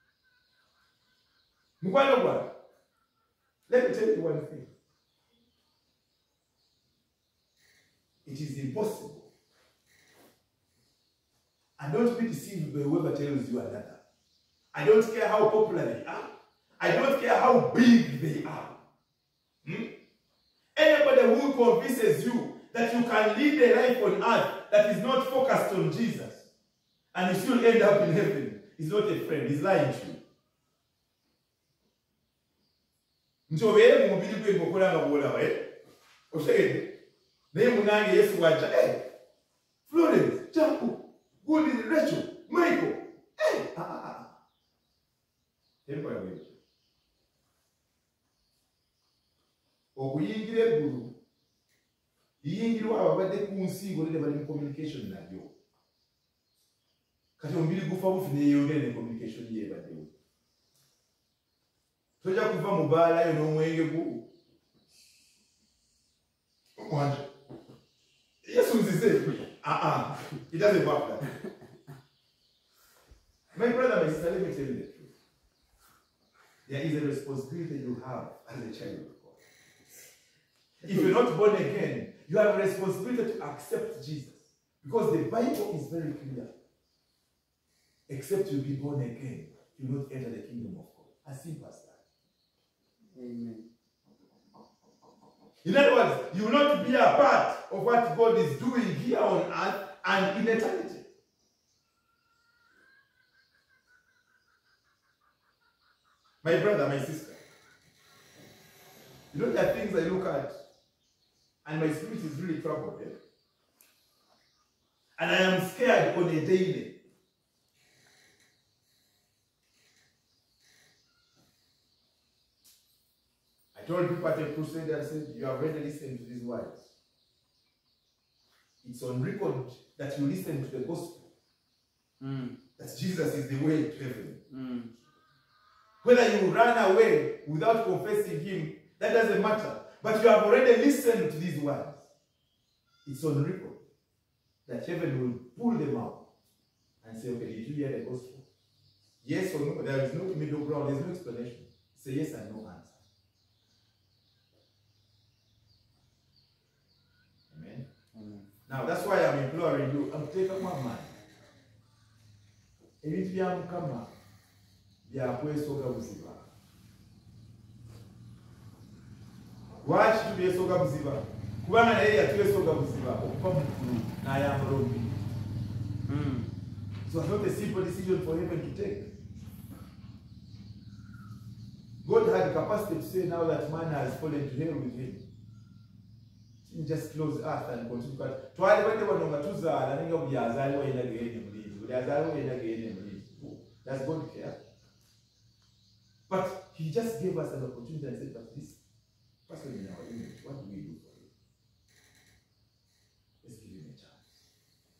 Mukwano gwange, Let me tell you one thing. It is impossible. And don't be deceived by whoever tells you another. I don't care how popular they are. I don't care how big they are. Hmm? Anybody who convinces you that you can lead a life on earth that is not focused on Jesus and you still end up in heaven. Is not a friend, he's lying to you. nti mu mubiri gwe ngaokola nga bwolaba otegedde naye munange yesu bwajja "Eh, florence michael eh, ah, ah, ah." okuyingira eggulu liyingirwa ababadde ku nsi ng'olede bali mu communication nabyo kati omubiri gufa bufi neyongere ne communication yebaddewo tojja kuva mu baalayo n'omwenge gu wanje yesu nzize. Aa it doesn't work my brother my sister let me tell you the truth. There is a responsibility you have as a child of god. If you're not born again you have a responsibility to accept jesus because the bible is very clear except you be born again you will not enter the kingdom of god as simple as that Amen. In other words, you will not be a part of what God is doing here on earth and in eternity. My brother, my sister, you know there are things I look at and my spirit is really troubled. eh? And I am scared on a daily. I told people at a crusade, I said, You have already listened to these words. It's on record that you listen to the gospel, Mm, that Jesus is the way to heaven. mm, Whether you run away without confessing Him, that doesn't matter. But you have already listened to these words. It's on record that heaven will pull them out and say, Okay, did you hear the gospel? Yes or no? There is no middle ground, there's no explanation. Say yes and no answer. Amen. amen. Now that's why I'm imploring you, I'm taking my mind. ebintu bya mukama byakwesooga buziba lwaki tubyesooga buziba kubanga naye yatwesooga buziba okuva mu ggulu n'ayambula omubiri Mm, It was not a simple decision for heaven to take. God had the capacity to say now that man has fallen to hell with him. He just close earth and continue. But twali bade wano nga tuzaala naye nga buli azaaliwo yina geyene mulinzi buli azaaliwo yina geyene mulinzi does God care but he just gave us an opportunity and said but this person in our image what do we do for you? let's give him a chance